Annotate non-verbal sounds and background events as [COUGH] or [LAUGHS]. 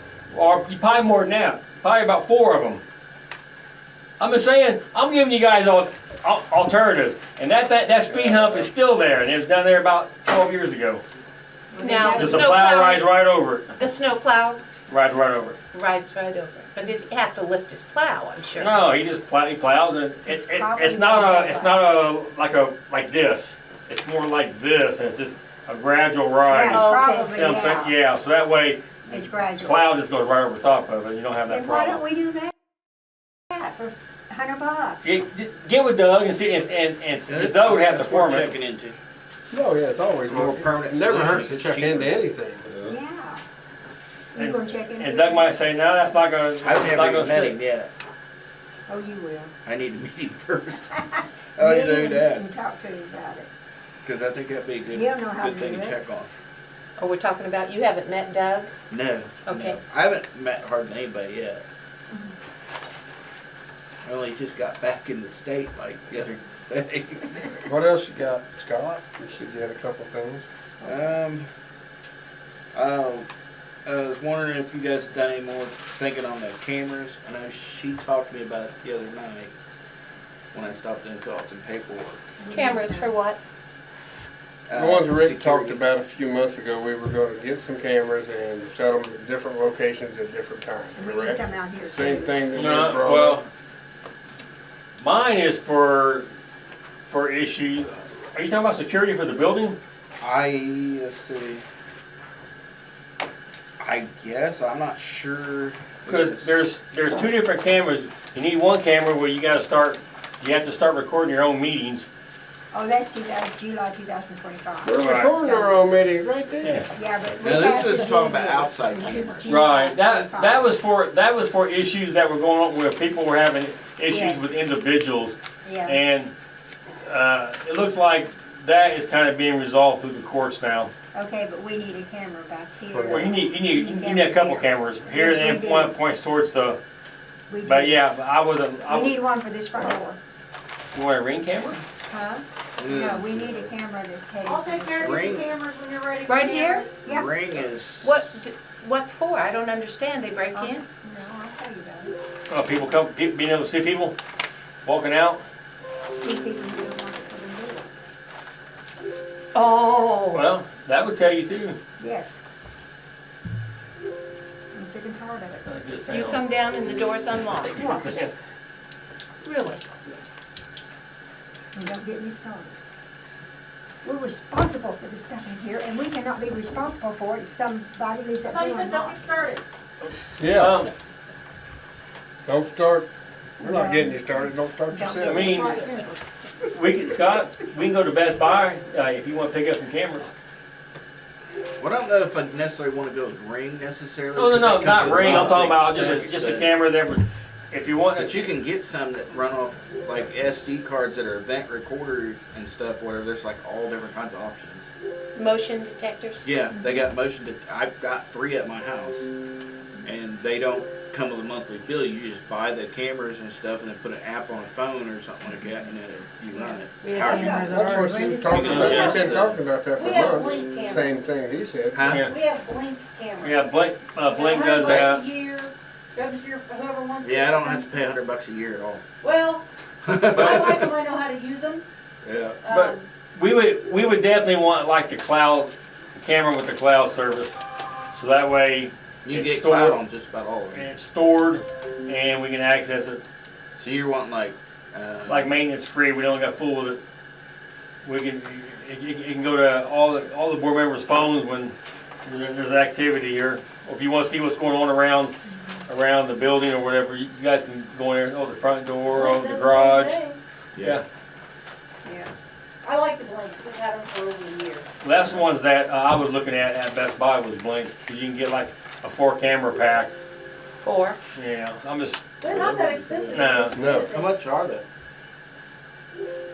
Or probably more than that, probably about four of them. I'm just saying, I'm giving you guys all, al- alternatives. And that, that, that speed hump is still there and it's down there about twelve years ago. Now, Just a plow rides snowplow, right over it, the snowplow rides right over it. rides right over. But does he have to lift his plow, I'm sure? No, he just plow, he plows and it, It's it, it's probably not a, goes it's up. not a, like a, like this. It's more like this and it's just a gradual Yeah, rise. You it's Oh, know what I'm probably, saying? yeah, Yeah, so that way it's gradual. cloud just goes right over top of it, you don't have that Then why don't problem. we do that? Yeah, for a hundred bucks. Get, get- get with Doug and see, and, and, and Doug would have to That's what form we're it. Checking into. Oh, yeah, it's always More permanent Never hurts solution, to it's check cheaper. into anything. Yeah. You And- gonna check into And Doug it? might say, no, that's not gonna, it's I've not never gonna met him stick. yet. Oh, you will. I need to meet him [LAUGHS] [LAUGHS] first. I need Maybe to we can ask, Talk to you about it. because I think that'd be a good, You don't know how good to thing do to it. check on. Oh, we're talking about, you haven't met Doug? Mm-hmm. No, Okay. no. I haven't met hardly anybody yet. Mm-hmm. I only just got back in the state like the [LAUGHS] other day. What else you got, Scott? You should get a couple things. Um, oh, I was wondering if you guys had done any more thinking on the cameras. I know she talked to me about it the other night when I stopped in and filled out some paperwork. Cameras for what? The ones Uh, Rick security. talked about a few months ago, we were gonna get some cameras and set them at different locations at different times, And we need correct? some out here. Same too. thing that we No, brought well, up. mine is for, for issue, are you talking about security for the building? I let's see. I guess I'm not sure. Because there's, there's two different cameras. You need one camera where you gotta start, you have to start recording your own meetings. Oh, that's two thousand, July two thousand twenty-five. We're recording our own meeting right there. Yeah, but. we Now, this have to is do talking about this outside in cameras. July Right, that, 25. that was for, that was for issues that were going on where people were having issues Yes. with individuals. Yeah, And, uh, it looks like that is kinda being resolved through the courts now. okay, but we need a camera back Well, you here. need, you need, you need a couple cameras here Yes, and then we do. one points towards the, We but do. yeah, but I wasn't, I We was, need one for this front door, you want a ring camera? huh? No, Yeah. we need a camera that's headed. I'll for take this care of Ring. the cameras when you're ready. for Right here? cameras. Yeah. Ring is. What, d- what for? I don't understand. They Uh-huh. break in? Um, No, I'll tell you about it. Uh, people come, pe- being able to see people walking out. See if people do want to put them in. Oh, Well, that would tell you too. Yes. I'm sick and tired of it. Uh, just you saying. come down and the door's unlocked. Yes. Really? And don't get me started. We're responsible for the stuff in here, and we cannot be responsible for it if somebody leaves I that thought you door said don't get unlocked. started. Yeah, Um, don't start, we're not No. getting you started, don't start Don't I get yourself. mean- started. we can, Scott, we can go to Best Buy, uh, if you wanna pick up some cameras. Well, I don't know if I necessarily want to go with ring necessarily. Oh, No, no, 'cause no, that comes not at ring, a I'm talking about lot of just a, expense, just a but- camera there, for- if you want, But you can get some that run off like SD cards that are event recorder and stuff. Whatever. There's like all different kinds of options. Motion detectors? Yeah, they got motion. Det- I've got three at my house, and they don't come with a monthly bill. You just buy the cameras and stuff, and then put an app on a phone or something like that, and then you run We it. have How are you- cameras. That's what you were talking about, we've been talking about that for We have months, blink cameras. same thing he said. Huh? Yeah. We have blink cameras. yeah, Blink, uh, Blink does A hundred bucks that. a year, goes to your, whoever wants. Yeah, I don't it. have to pay a hundred bucks a year at all. Well, [LAUGHS] I like them, I know how to use um, them. yeah. But- We would, we would definitely want like the cloud, the camera with the cloud service, so that way You can It's get stored. cloud on just about all of them. it's stored and we can access it, So you're wanting like, uh, like maintenance free, we don't got fool with it. We can, it, it it can go to all, the all the board members' phones when there- there's activity or, or if you wanna see what's going on around, around the building or whatever, you you guys can go in there, oh, the front door, Blink oh, does the same garage. thing. Yeah, Yeah. I like the blinks, we've had them for over a year. Well, that's the ones that uh, I was looking at at Best Buy was Blink, 'cause you can get like a four camera pack, Four? yeah, I'm just, They're not that expensive. No. No. How much are they? We